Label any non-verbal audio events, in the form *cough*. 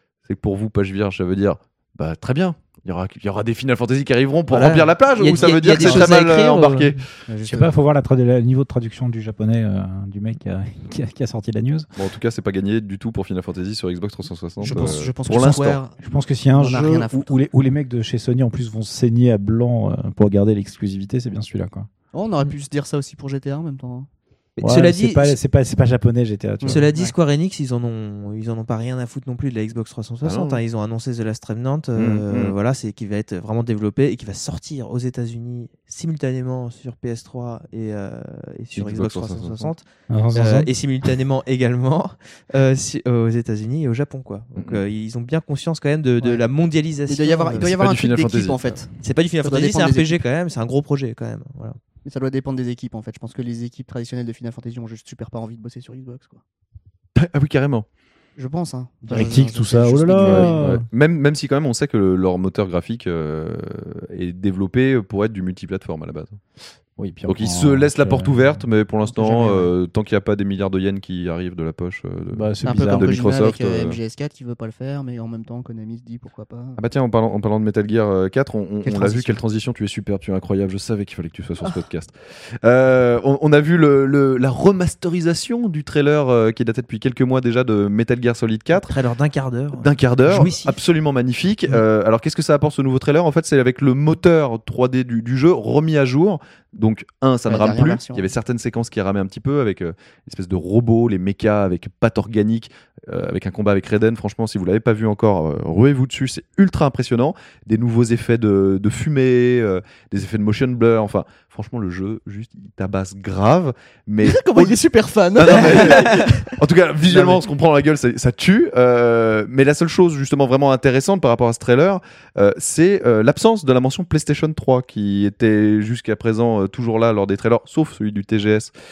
C'est que pour vous, page vierge, ça veut dire bah très bien. Il y aura, il y aura des Final Fantasy qui arriveront pour Voilà. remplir la plage, Il y a- ou Ah, ça il y a- veut il y a dire que c'est des très choses à mal euh, écrire, euh, embarqué. Je sais pas, faut voir la trad- le niveau de traduction du japonais euh, du mec qui a, qui a- qui a sorti la news. Bon, en tout cas, c'est pas gagné du tout pour Final Fantasy sur Xbox 360. Je pense, euh, je pense pour que l'instant. Square- Je pense que s'il y a un On en a jeu rien à où, foutre. où les, où les mecs de chez Sony en plus vont saigner à blanc euh, pour garder l'exclusivité, c'est bien celui-là. Quoi. Oh, Mm. on aurait pu se dire ça aussi pour GTA en même temps. hein. Mais Ouais, cela mais c'est dit, pas, c'est pas, c'est pas japonais GTA. Tu vois. Cela dit, Ouais. Square Enix, ils en ont, ils en ont pas rien à foutre non plus de la Xbox 360. Ah non. hein. Ils ont annoncé The Last Remnant, euh, Mm, mm. voilà, c'est qui va être vraiment développé et qui va sortir aux États-Unis simultanément sur PS3 et, euh, et sur Xbox Xbox 360. 360 Dans un sens, euh, hein. et simultanément *laughs* également euh, si- aux États-Unis et au Japon, quoi. Donc Mm, mm. euh, ils ont bien conscience quand même de, de Ouais. la mondialisation. Il doit y avoir, il doit y c'est avoir pas un du Final truc d'équipe Fantasy. en fait. C'est pas du Final Ça doit Fantasy, c'est un dépendre des PG quand même, c'est un gros projet quand même. Voilà. Mais ça doit dépendre des équipes en fait. Je pense que les équipes traditionnelles de Final Fantasy ont juste super pas envie de bosser sur Xbox quoi. Ah oui, carrément. Je pense hein. DirectX, Je- tout je- ça, je- je oh là là. spécule, oui. Ouais. Même, même si quand même on sait que le- leur moteur graphique euh, est développé pour être du multiplateforme à la base. Oui, puis Donc on- ils se laissent la euh, porte ouverte, mais pour l'instant, jamais, ouais. euh, tant qu'il n'y a pas des milliards de yens qui arrivent de la poche. euh, de- Bah, c'est C'est un peu bizarre. comme de Kojima Microsoft, avec euh, euh. MGS4 qui veut pas le faire, mais en même temps Konami se dit pourquoi pas. Ah bah tiens, en parlant, en parlant de Metal Gear euh, 4, on, on- Quelle on l'a vu, transition. Ah. quelle transition, tu es superbe, tu es incroyable, je savais qu'il fallait que tu sois sur ce podcast. Euh, on, on a vu le, le- la remasterisation du trailer euh, qui est daté depuis quelques mois déjà de Metal Gear Solid 4. Trailer d'un quart d'heure. d'un quart d'heure, Jouissif. absolument magnifique. Oui. Euh, alors qu'est-ce que ça apporte ce nouveau trailer En fait, c'est avec le moteur 3D du, du jeu remis à jour. Donc un, ça La ne rame dernière plus. version. Il y avait certaines séquences qui ramaient un petit peu avec euh, l'espèce de robot, les mechas avec pâte organique, euh, avec un combat avec Raiden. Franchement, si vous l'avez pas vu encore, euh, ruez-vous dessus. C'est ultra impressionnant. Des nouveaux effets de, de fumée, euh, des effets de motion blur. Enfin, franchement, le jeu juste il tabasse grave. Mais Comment il est super fan non, non, *laughs* mais- *laughs* en tout cas, visuellement, Non, mais- on se comprend la gueule, ça, ça tue. Euh, mais la seule chose justement vraiment intéressante par rapport à ce trailer, euh, c'est euh, l'absence de la mention PlayStation 3 qui était jusqu'à présent euh, toujours là lors des trailers, sauf celui du TGS.